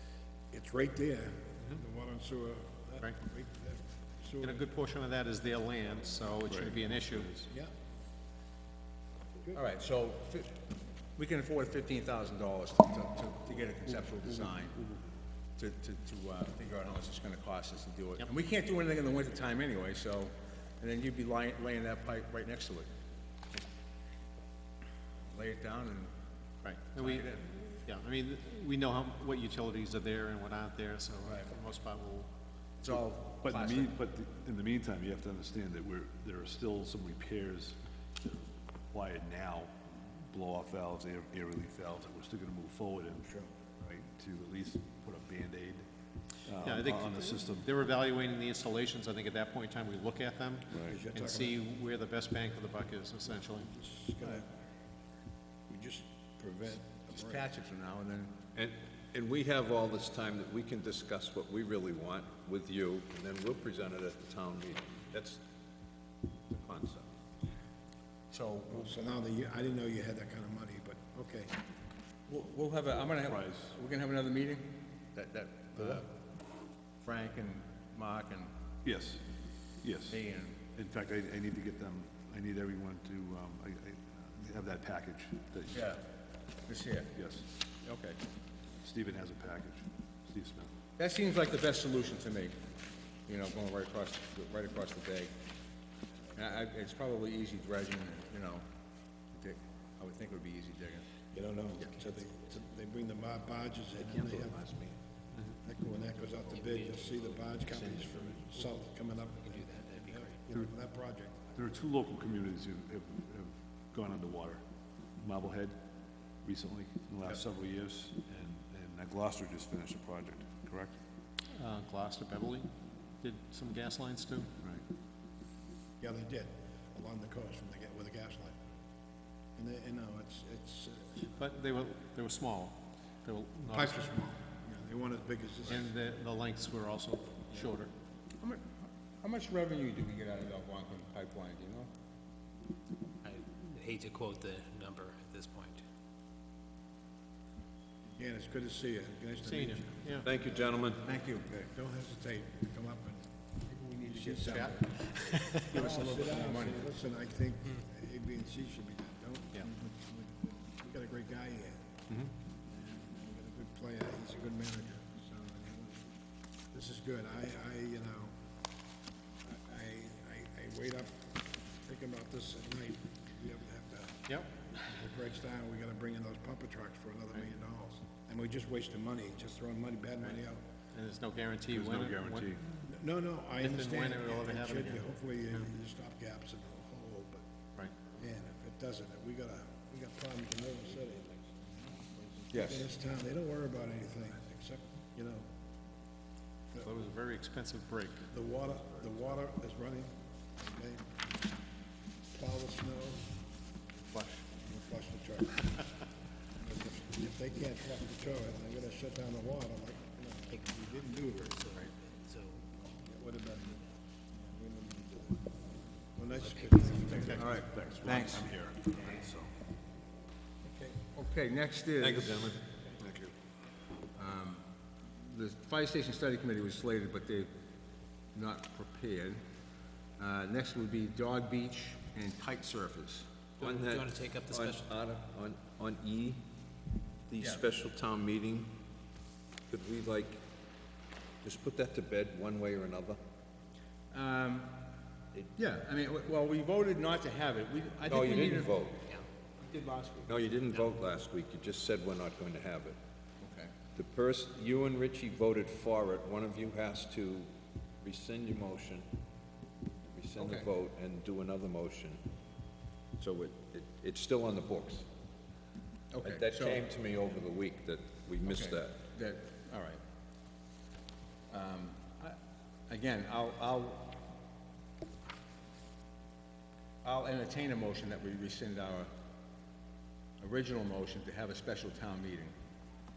it's right there, the water and sewer. that- Right. that Sewer, And a good portion of that is their land, so it shouldn't be an issue. yeah, All right, so fi- we can afford fifteen thousand dollars to, to, to get a conceptual design, to, to, to, uh, figure out how much it's gonna cost us to do it. And we can't do anything in the wintertime anyway, so, and then you'd be lying, laying that pipe right next to it. Lay it down and, Right. And we, yeah, I mean, we know how, what utilities are there and what aren't there, so Right. for the most part, we'll, it's all But in the plastic. mean, but the- in the meantime, you have to understand that we're, there are still some repairs that required now, blow-off valves, air, air relief valves, that we're still gonna move forward in. Right, to at least put a Band-Aid, yeah, I um, think on the system. they're evaluating the installations, I think at that point in time, we look at them Right. and see where the best bang for the buck is essentially. it's gonna, we just prevent a Just break. patch it for now and then, And, and we have all this time that we can discuss what we really want with you, and then we'll present it at the town meeting. That's the concept. so we'll, So now that you, I didn't know you had that kind of money, but, okay, we'll, we'll have a, I'm gonna have, Price. we're gonna have another meeting? That, that, uh, Frank and Mark and Yes, yes. me and In fact, I, I need to get them, I need everyone to, um, I, I have that package that, Yeah, this here, yes. okay. Stephen has a package, Steve Smith. That seems like the best solution to me, you know, going right across, right across the bay. And I, I- it's probably easy dredging, you know, dig, I would think it would be easy digging. you don't know, so they, till they bring the bar- barges in and they have. That, go- when that goes out to bid, you'll see the barge companies from South coming up. You do that, that'd be great. You know, for that project. There are two local communities who have, have gone underwater. Marblehead recently, in the last several years, and, and Gloucester just finished a project, correct? Uh, Gloucester, Beverly did some gas lines too. Right. Yeah, they did, along the coast from the, ga- with the gas line. And they, you know, it's, it's, uh, But they were, they were small. They were not, pipes as- are small, you know, they weren't as big as this. and the, the lengths were also shorter. How much, how much revenue do we get out of the Algonquin pipeline, do you know? I hate to quote the number at this point. Yeah, it's good to see you, nice to meet Senior, you. yeah. Thank you, gentlemen. Thank you. Don't hesitate, to come up and. We need to get Yeah, Give us a little Sit bit more down, money. Hmm. say, listen, I think A, B, and C should be done, don't? Yeah. We got a great guy here. Mm-hmm. And We got a good player, he's a good manager, so, I mean, this is good, I, I, you know, I- I, I, I wait up, thinking about this at night, we have to have that. Yep, If it breaks down, we gotta bring in those pumper trucks for another million dollars, and we just wasting money, just throwing money, bad money out. and there's no guarantee There's when. no it- when- guarantee. No, no, I If and when understand, it will ever and it happen should be, again. hopefully, you you stop gaps in the hole, but, Right. man, if it doesn't, we got a, we got problems in River City. Yes, In this town, they don't worry about anything, except, you know, So it was a very expensive break. the water, the water is running, okay? Plow the snow, Flush. and flush the toilet. If- If if they can't flush the toilet, they're gonna shut down the water, like, you know, like, we didn't do it. It would've been, we didn't do that. Well, that's good. all right, thanks. I'm here, so. Okay, next is. um, Thank you, gentlemen. The Fire Station Study Committee was slated, but they're not prepared. Uh, Next would be Dog Beach and Kite Surfers. Do you On want to that- take up the on- special? On, on- on E, the special town meeting, could we like, just put that to bed one way or another? Yeah, I mean, w- well, we voted not to have it. We, I No, think we you need didn't to- vote. We Did last week. No, you didn't vote last week. You just said we're not going to have it. Okay. The person, you and Richie voted for it, one of you has to rescind your motion, rescind the Okay. vote, and do another motion. So it, it, it's still on the books. Okay, That so- came to me over the week, that we missed okay, that. That, all right. Um, I- Again, I'll, I'll, I'll entertain a motion that we rescind our original motion to have a special town meeting